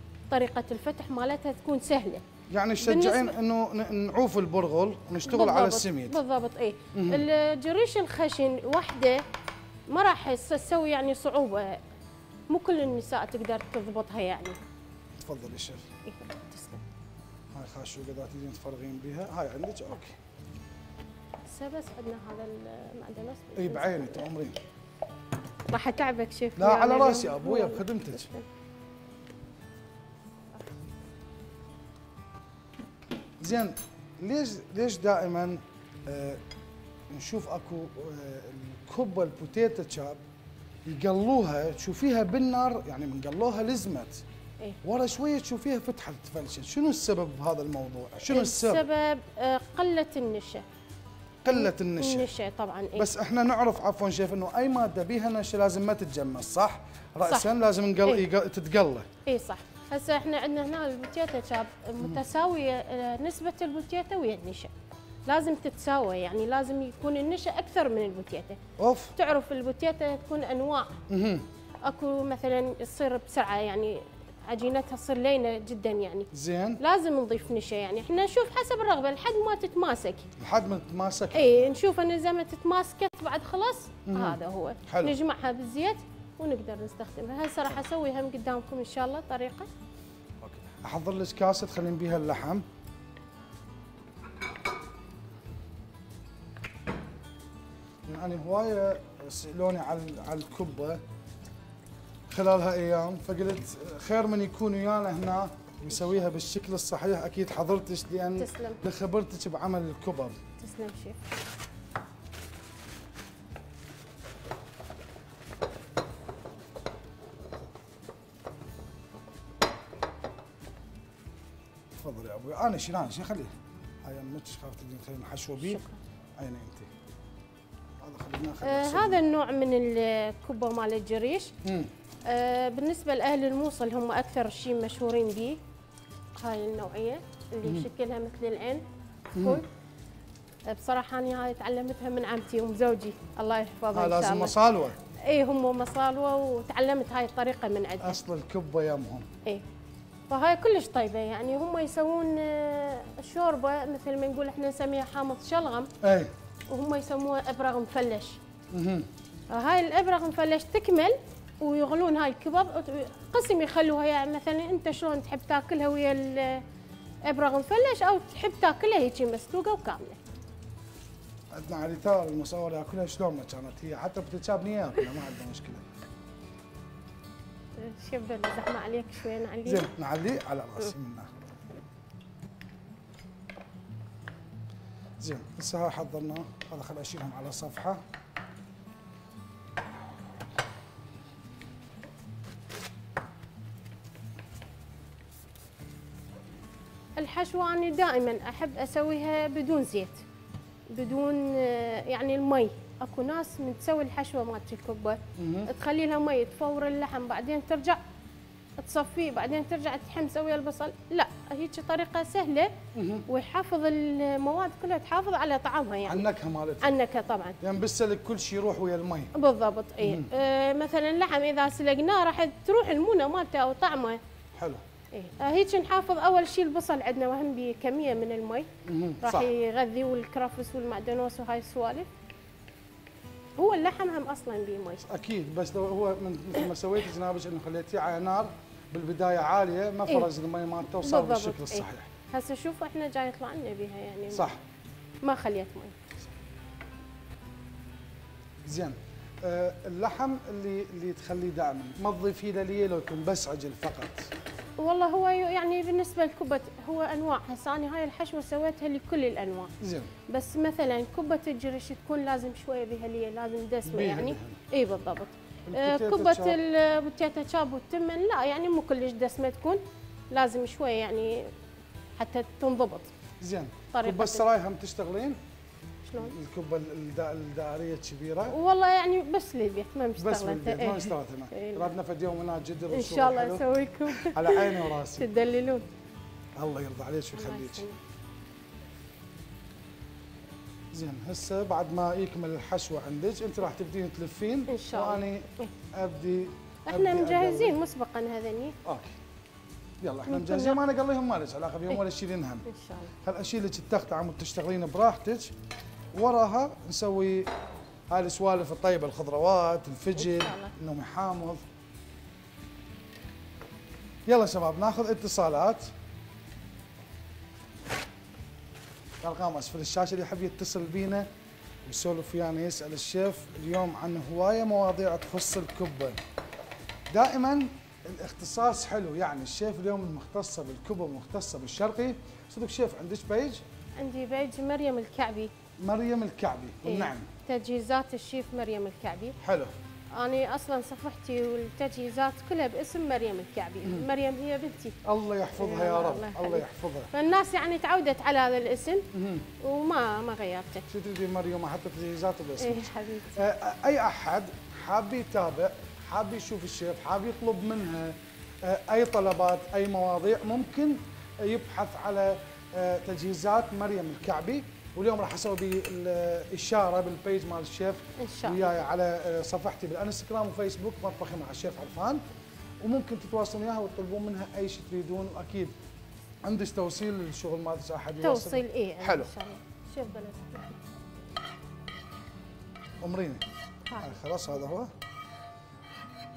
طريقة الفتح مالتها تكون سهلة. يعني تشجعين إنه نعوف البرغل ونشتغل على السميد. بالضبط اي الجريش الخشن وحده ما راح تسوي يعني صعوبة. مو كل النساء تقدر تضبطها يعني. تفضل يا شيف إيه، تسلم. هاي خاشوقه اذا تريدين تفرغين بها هاي عندك؟ أوكي. هسه بس عندنا هذا المعدنوس إي بعيني تأمرين راح أتعبك شيف لا يعني على اليوم. رأسي أبويا بخدمتك. زين ليش ليش دائما آه نشوف أكو آه الكبه البوتيتا تشاب يقلوها تشوفيها بالنار يعني من قلوها لزمت إيه. ورا شوية تشوفيها فتحت تفلشت شنو السبب بهذا الموضوع شنو السر السبب آه، قلة النشا قلة النشا النشا طبعا إيه؟ بس إحنا نعرف عفوا شيف إنه أي مادة بيها نشا لازم ما تتجمس صح؟ راسا صح. لازم نقل... إيه. تتقلى اي صح هسه إحنا عندنا هنا البوتيتا شاب متساوية آه، نسبة البوتيتا ويا النشأ. لازم تتساوى يعني لازم يكون النشأ أكثر من البوتيتا أوف. تعرف البوتيتا تكون أنواع. مهم. أكو مثلا تصير بسرعة يعني عجينتها تصير لينة جدا يعني. زين. لازم نضيف نشأ يعني. إحنا نشوف حسب الرغبة لحد ما تتماسك. لحد ما تتماسك. اي نشوف إن زي ما تتماسكت بعد خلاص هذا هو. حلو. نجمعها بالزيت. ونقدر نستخدمها. هسه راح أسوي هم قدامكم إن شاء الله طريقة؟ أوكي. أحضر لك كاسة تخلين بيها اللحم. يعني هواية سالوني على على الكبة. خلال هالايام فقلت خير من يكون ويانا هنا ويسويها بالشكل الصحيح. أكيد حضرتش لأن تسلم. لخبرتك بعمل الكبب تسلم شيف. أنا شيل أنا شيل خليه. هاي أمك خاف تجي خلينا نحشوه بيه عيني أنت. هذا خلينا ناخذ آه هذا النوع من الكبه مال الجريش. مم. آه بالنسبة لأهل الموصل هم أكثر شيء مشهورين به هاي النوعية اللي شكلها مثل العين. آه بصراحة أنا هاي تعلمتها من عمتي ام زوجي. الله يحفظها شاء لازم مصالوة؟ اي هم مصالوة وتعلمت هاي الطريقة من عندها أصل الكبه يمهم إيه. فهاي كلش طيبة يعني هم يسوون آه، شوربة مثل ما نقول إحنا نسميها حامض شلغم. أي. وهم يسموها إبرغ مفلش. مهم. هاي الإبرغ مفلش تكمل ويغلون هاي الكباب. قسم يخلوها يعني مثلا أنت شلون تحب تاكلها ويا الإبرغ مفلش أو تحب تاكلها هيك مسلوقة وكاملة. عندنا علي تار المصور ياكلها شلون ما كانت هي؟ حتى بتتشابني ياكلها ما عندنا مشكلة. شيف زحمة عليك شوية نعليه. زين نعليه على رأسي من زين هسه حضرنا هذا خل أشيلهم على صفحة. الحشوة أنا دائما أحب أسويها بدون زيت بدون آه، يعني المي. اكو ناس من تسوي الحشوة مالت الكبة. تخلي لها مي تفور اللحم بعدين ترجع تصفيه بعدين ترجع تحم تسوي البصل. لا هيك طريقة سهلة. ويحافظ المواد كلها تحافظ على طعمها يعني. النكهة مالتها. النكهة طبعا. يعني بالسلق كل شيء يروح ويا المي. بالضبط اي آه مثلا اللحم إذا سلقناه راح تروح المونة مالته أو طعمه. حلو. إيه. آه، هيك نحافظ. أول شيء البصل عندنا وهم بكمية من المي. راح يغذي والكرفس والمعدنوس وهاي السوالف. هو اللحم هم أصلا بمي أكيد بس لو هو من مثل ما سويتي جنابك إنه خليتيه على نار بالبداية عالية ما إيه. فرز المي مالته وصار بالشكل إيه. الصحيح. هسه شوف إحنا جاي يطلع لنا بها يعني. صح. ما خليت مي. زين. آه اللحم اللي اللي تخليه دائما ما تضيفيه له ليه لو يكون بس عجل فقط والله هو يعني بالنسبة لكبه هو أنواع. هسه أنا هاي الحشوة سويتها لكل الأنواع. زين. بس مثلا كبه الجرش تكون لازم شوية بها ليه لازم دسمه يعني. إي بالضبط. آه، كبه. البوتيتا تشاب والتمن لا يعني مو كلش دسمة تكون. لازم شوية يعني حتى تنضبط. زين. كبه السراي هم تشتغلين؟ شلون الكبه الدا- الدائرية الكبيرة والله يعني بس للبيت ما بس مشتغلة بالبيت إيه. ما اشتغلت هنا إيه. رادنا فد يوم هناك جدر إن شاء الله حلو. أسوي لكم على عيني وراسي تدللون الله يرضى عليك ويخليك. زين هسه بعد ما يكمل الحشوة عندك أنت راح تبدين تلفين إن شاء الله. واني إيه. أبدي إحنا مجهزين. مسبقا هذني أوكي يلا إحنا مجهزين ما نقليهم ما لك علاقه بيهم. ولا تشيلين هم إن شاء الله خل اشيل لك التخته عم تشتغلين براحتك وراها نسوي هاي السوالف الطيبة الخضروات الفجل. النوم حامض يلا شباب ناخذ اتصالات. أرقام أسفل الشاشة اللي يحب يتصل بينا ويسولف ويانا يسأل الشيف اليوم عن هواية مواضيع تخص الكبة. دائما الاختصاص حلو يعني الشيف اليوم المختصة بالكبة المختصه بالشرقي. صدق شيف عندك بيج عندي بيج مريم الكعبي. مريم الكعبي إيه. نعم. تجهيزات الشيف مريم الكعبي. حلو. أنا أصلا صفحتي والتجهيزات كلها باسم مريم الكعبي. مريم هي بنتي. الله يحفظها يا الله رب الله الله. يحفظها. فالناس يعني تعودت على هذا الاسم مهم. وما ما غيرته. شو تدري مريم حتى تجهيزات باسمك إيه حبيبتي. آه، أي أحد حاب يتابع حاب يشوف الشيف حاب يطلب منها آه، أي طلبات أي مواضيع ممكن يبحث على آه، تجهيزات مريم الكعبي. واليوم راح أسوي بالاشاره بالبيج مال الشيف وياي على آه، صفحتي بالإنستغرام وفيسبوك مطبخي مع الشيف عرفان. وممكن تتواصلون وياها وتطلبون منها أي شيء تريدون. وأكيد عندك توصيل للشغل مالك أحد يوصل توصيل إيه حلو. شوف بلد. امريني. هاي خلاص هذا هو.